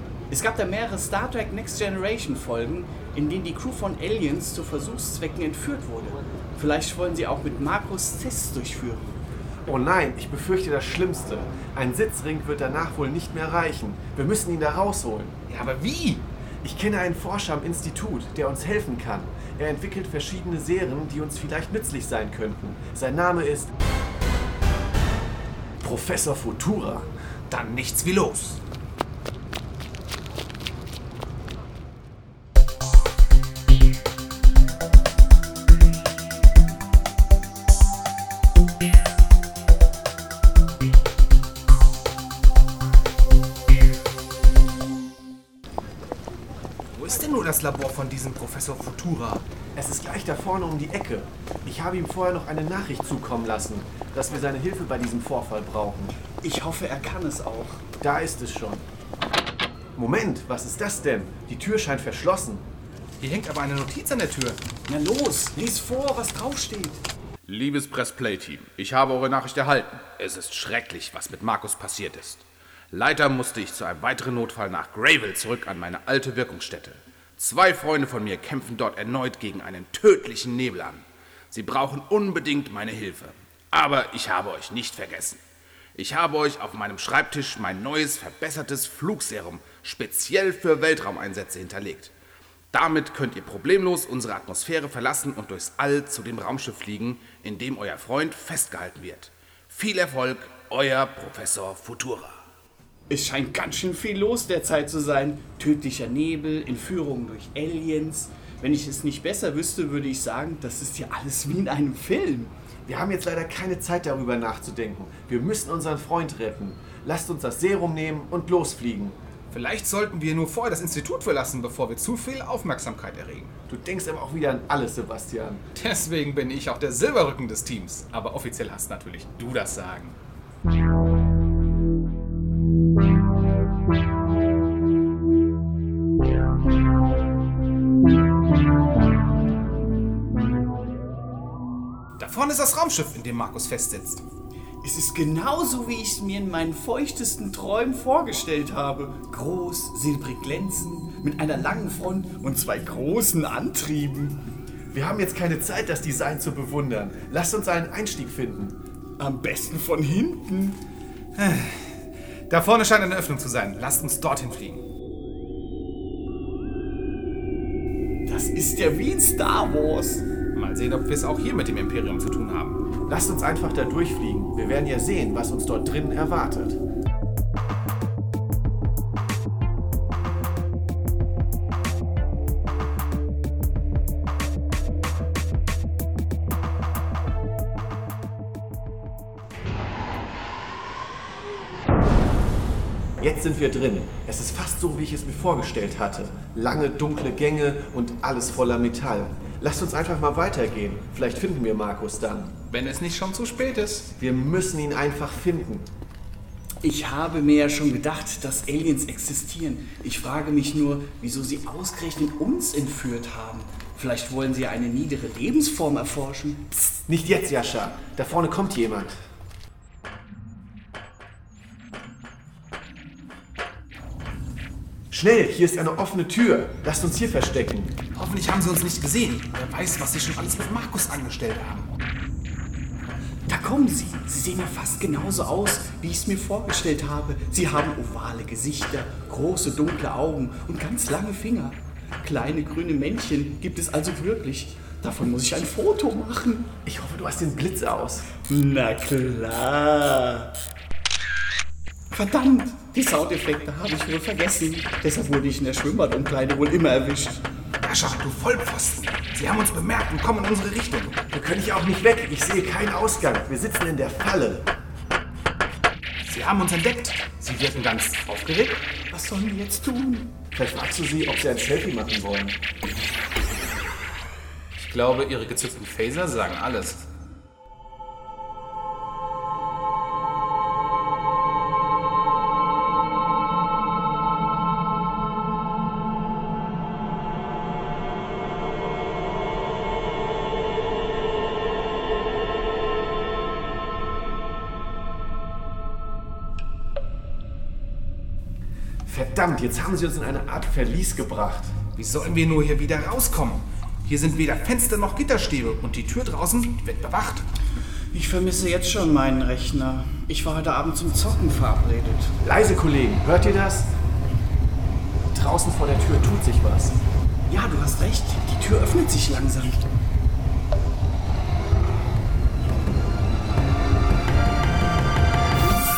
Es gab da mehrere Star Trek Next Generation Folgen, in denen die Crew von Aliens zu Versuchszwecken entführt wurde. Vielleicht wollen sie auch mit Markus Tests durchführen. Oh nein, ich befürchte das Schlimmste. Ein Sitzring wird danach wohl nicht mehr reichen. Wir müssen ihn da rausholen. Ja, aber wie? Ich kenne einen Forscher am Institut, der uns helfen kann. Er entwickelt verschiedene Serien, die uns vielleicht nützlich sein könnten. Sein Name ist Professor Futura. Dann nichts wie los. Das Labor von diesem Professor Futura? Es ist gleich da vorne um die Ecke. Ich habe ihm vorher noch eine Nachricht zukommen lassen, dass wir seine Hilfe bei diesem Vorfall brauchen. Ich hoffe, er kann es auch. Da ist es schon. Moment, was ist das denn? Die Tür scheint verschlossen. Hier hängt aber eine Notiz an der Tür. Na los, lies vor, was draufsteht. Liebes Pressplay-Team, ich habe eure Nachricht erhalten. Es ist schrecklich, was mit Markus passiert ist. Leider musste ich zu einem weiteren Notfall nach Grayville zurück an meine alte Wirkungsstätte. Zwei Freunde von mir kämpfen dort erneut gegen einen tödlichen Nebel an. Sie brauchen unbedingt meine Hilfe. Aber ich habe euch nicht vergessen. Ich habe euch auf meinem Schreibtisch mein neues, verbessertes Flugserum speziell für Weltraumeinsätze hinterlegt. Damit könnt ihr problemlos unsere Atmosphäre verlassen und durchs All zu dem Raumschiff fliegen, in dem euer Freund festgehalten wird. Viel Erfolg, euer Professor Futura. Es scheint ganz schön viel los derzeit zu sein. Tödlicher Nebel, Entführungen durch Aliens. Wenn ich es nicht besser wüsste, würde ich sagen, das ist ja alles wie in einem Film. Wir haben jetzt leider keine Zeit darüber nachzudenken. Wir müssen unseren Freund retten. Lasst uns das Serum nehmen und losfliegen. Vielleicht sollten wir nur vorher das Institut verlassen, bevor wir zu viel Aufmerksamkeit erregen. Du denkst aber auch wieder an alles, Sebastian. Deswegen bin ich auch der Silberrücken des Teams. Aber offiziell hast natürlich du das Sagen. Vorne ist das Raumschiff, in dem Markus festsitzt. Es ist genauso, wie ich es mir in meinen feuchtesten Träumen vorgestellt habe. Groß, silbrig glänzend, mit einer langen Front und zwei großen Antrieben. Wir haben jetzt keine Zeit, das Design zu bewundern. Lasst uns einen Einstieg finden. Am besten von hinten. Da vorne scheint eine Öffnung zu sein. Lasst uns dorthin fliegen. Das ist ja wie in Star Wars. Mal sehen, ob wir es auch hier mit dem Imperium zu tun haben. Lasst uns einfach da durchfliegen. Wir werden ja sehen, was uns dort drinnen erwartet. Jetzt sind wir drin. Es ist fast so, wie ich es mir vorgestellt hatte. Lange, dunkle Gänge und alles voller Metall. Lasst uns einfach mal weitergehen. Vielleicht finden wir Markus dann. Wenn es nicht schon zu spät ist. Wir müssen ihn einfach finden. Ich habe mir ja schon gedacht, dass Aliens existieren. Ich frage mich nur, wieso sie ausgerechnet uns entführt haben. Vielleicht wollen sie eine niedere Lebensform erforschen. Psst, nicht jetzt, Jascha. Da vorne kommt jemand. Schnell, hier ist eine offene Tür. Lasst uns hier verstecken. Hoffentlich haben sie uns nicht gesehen. Wer weiß, was sie schon alles mit Markus angestellt haben. Da kommen sie. Sie sehen ja fast genauso aus, wie ich es mir vorgestellt habe. Sie haben ovale Gesichter, große dunkle Augen und ganz lange Finger. Kleine grüne Männchen gibt es also wirklich. Davon muss ich ein Foto machen. Ich hoffe, du hast den Blitz aus. Na klar. Verdammt, die Soundeffekte habe ich wohl vergessen. Deshalb wurde ich in der Schwimmbadumkleide wohl immer erwischt. Jascha, du Vollpfosten. Sie haben uns bemerkt und kommen in unsere Richtung. Wir können hier auch nicht weg. Ich sehe keinen Ausgang. Wir sitzen in der Falle. Sie haben uns entdeckt. Sie wirken ganz aufgeregt. Was sollen wir jetzt tun? Vielleicht fragst du sie, ob sie ein Selfie machen wollen. Ich glaube, ihre gezückten Phaser sagen alles. Jetzt haben sie uns in eine Art Verlies gebracht. Wie sollen wir nur hier wieder rauskommen? Hier sind weder Fenster noch Gitterstäbe und die Tür draußen wird bewacht. Ich vermisse jetzt schon meinen Rechner. Ich war heute Abend zum Zocken verabredet. Leise, Kollegen, hört ihr das? Draußen vor der Tür tut sich was. Ja, du hast recht. Die Tür öffnet sich langsam.